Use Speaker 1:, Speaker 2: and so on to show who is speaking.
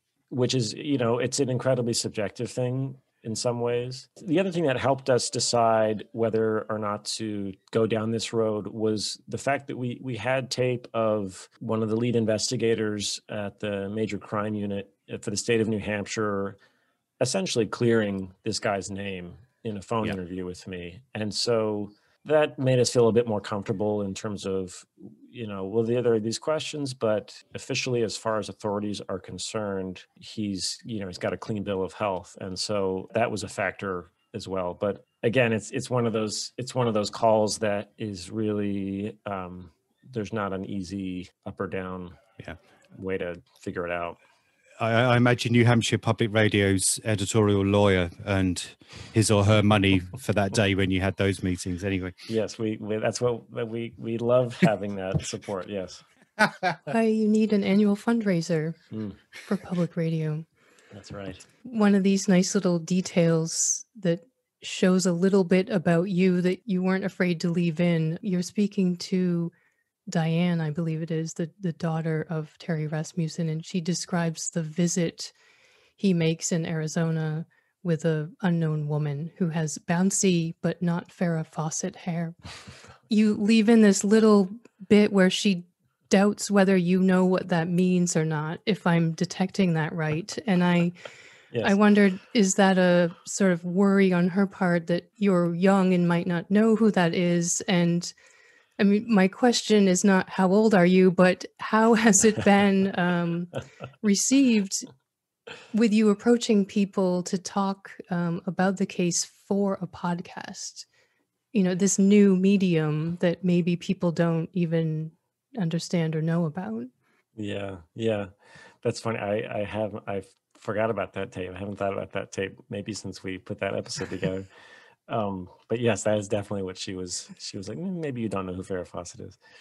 Speaker 1: which is you know it's an incredibly subjective thing in some ways. The other thing that helped us decide whether or not to go down this road was the fact that we we had tape of one of the lead investigators at the major crime unit for the state of New Hampshire essentially clearing this guy's name in a phone
Speaker 2: Yeah.
Speaker 1: interview with me. And so that made us feel a bit more comfortable in terms of you know well there are these questions but officially as far as authorities are concerned he's you know he's got a clean bill of health and so that was a factor as well but again it's it's one of those it's one of those calls that is really um there's not an easy up or down
Speaker 2: Yeah.
Speaker 1: way to figure it out
Speaker 2: I, I imagine New Hampshire Public Radio's editorial lawyer and his or her money for that day when you had those meetings. Anyway,
Speaker 1: yes we, we that's what we we love having that support yes
Speaker 3: Why you need an annual fundraiser
Speaker 1: Mm.
Speaker 3: for public radio.
Speaker 1: that's right
Speaker 3: One of these nice little details that shows a little bit about you that you weren't afraid to leave in. You're speaking to Diane, I believe it is, the, the daughter of Terry Rasmussen, and she describes the visit he makes in Arizona with a unknown woman who has bouncy but not Farrah Fawcett hair. You leave in this little bit where she doubts whether you know what that means or not, if I'm detecting that right. And I
Speaker 1: yes
Speaker 3: I wondered, is that a sort of worry on her part that you're young and might not know who that is? And I mean, my question is not how old are you, but how has it been um, received with you approaching people to talk um, about the case for a podcast? You know, this new medium that maybe people don't even understand or know about.
Speaker 1: Yeah, yeah, that's funny. I I have I forgot about that tape. I haven't thought about that tape maybe since we put that episode together. um, but yes, that is definitely what she was. She was like, "Mm, maybe you don't know who Farrah Fawcett is.